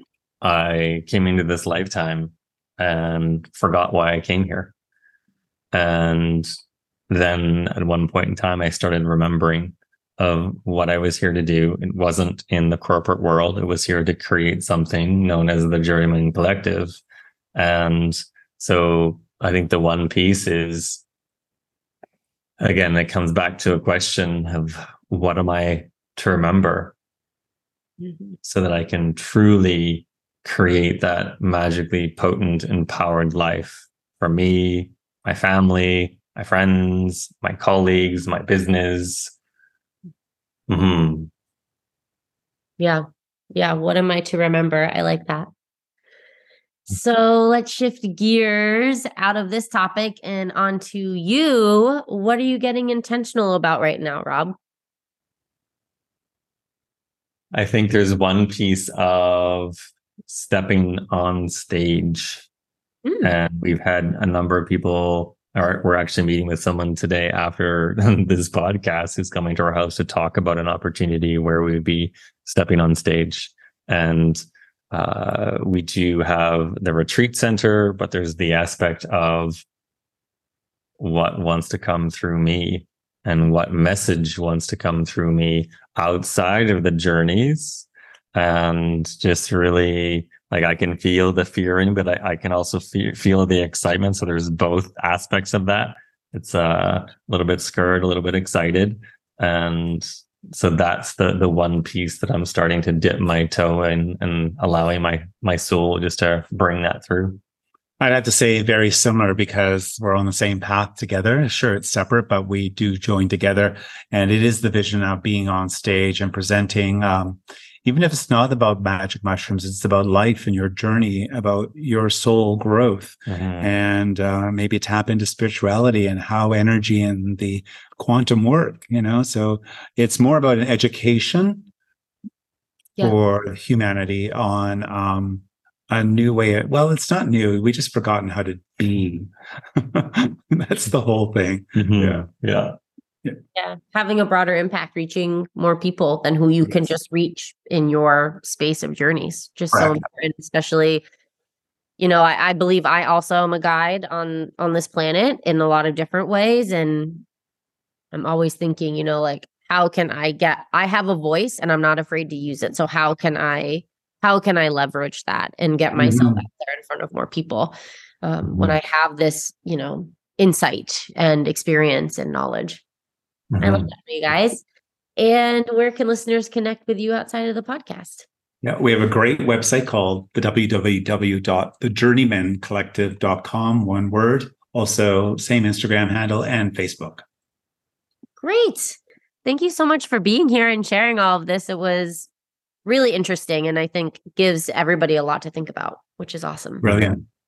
I came into this lifetime and forgot why I came here. And then at one point in time, I started remembering of what I was here to do. It wasn't in the corporate world. It was here to create something known as the Journeymen Collective. And so I think the one piece is, again, it comes back to a question of what am I to remember mm-hmm. so that I can truly create that magically potent, empowered life for me, my family, my friends, my colleagues, my business, Mm-hmm. Yeah. Yeah. What am I to remember? I like that. So let's shift gears out of this topic and onto you. What are you getting intentional about right now, Rob? I think there's one piece of stepping on stage. Mm. And we've had a number of people or we're actually meeting with someone today after this podcast who's coming to our house to talk about an opportunity where we would be stepping on stage. And uh, we do have the retreat center, but there's the aspect of what wants to come through me and what message wants to come through me outside of the journeys and just really like I can feel the fearing, but I, I can also feel, feel the excitement. So there's both aspects of that. It's uh, a little bit scared, a little bit excited. And so that's the the one piece that I'm starting to dip my toe in and allowing my my soul just to bring that through. I'd have to say very similar because we're on the same path together. Sure, it's separate, but we do join together. And it is the vision of being on stage and presenting um, even if it's not about magic mushrooms, it's about life and your journey, about your soul growth, mm-hmm. and uh, maybe tap into spirituality and how energy and the quantum work. You know, so it's more about an education yeah. for humanity on um, a new way. Of, well, it's not new. We just forgotten how to be. That's the whole thing. Mm-hmm. Yeah, yeah yeah. having a broader impact reaching more people than who you yes. can just reach in your space of journeys just so important especially you know I, I, believe i also am a guide on on this planet in a lot of different ways and i'm always thinking you know like how can i get i have a voice and i'm not afraid to use it so how can i how can i leverage that and get myself mm-hmm. out there in front of more people um, when i have this you know insight and experience and knowledge Mm-hmm. I love mm-hmm. that for you guys. And where can listeners connect with you outside of the podcast? Yeah, we have a great website called the www.thejourneymencollective.com, one word. Also, same Instagram handle and Facebook. Great. Thank you so much for being here and sharing all of this. It was really interesting and I think gives everybody a lot to think about, which is awesome. Brilliant.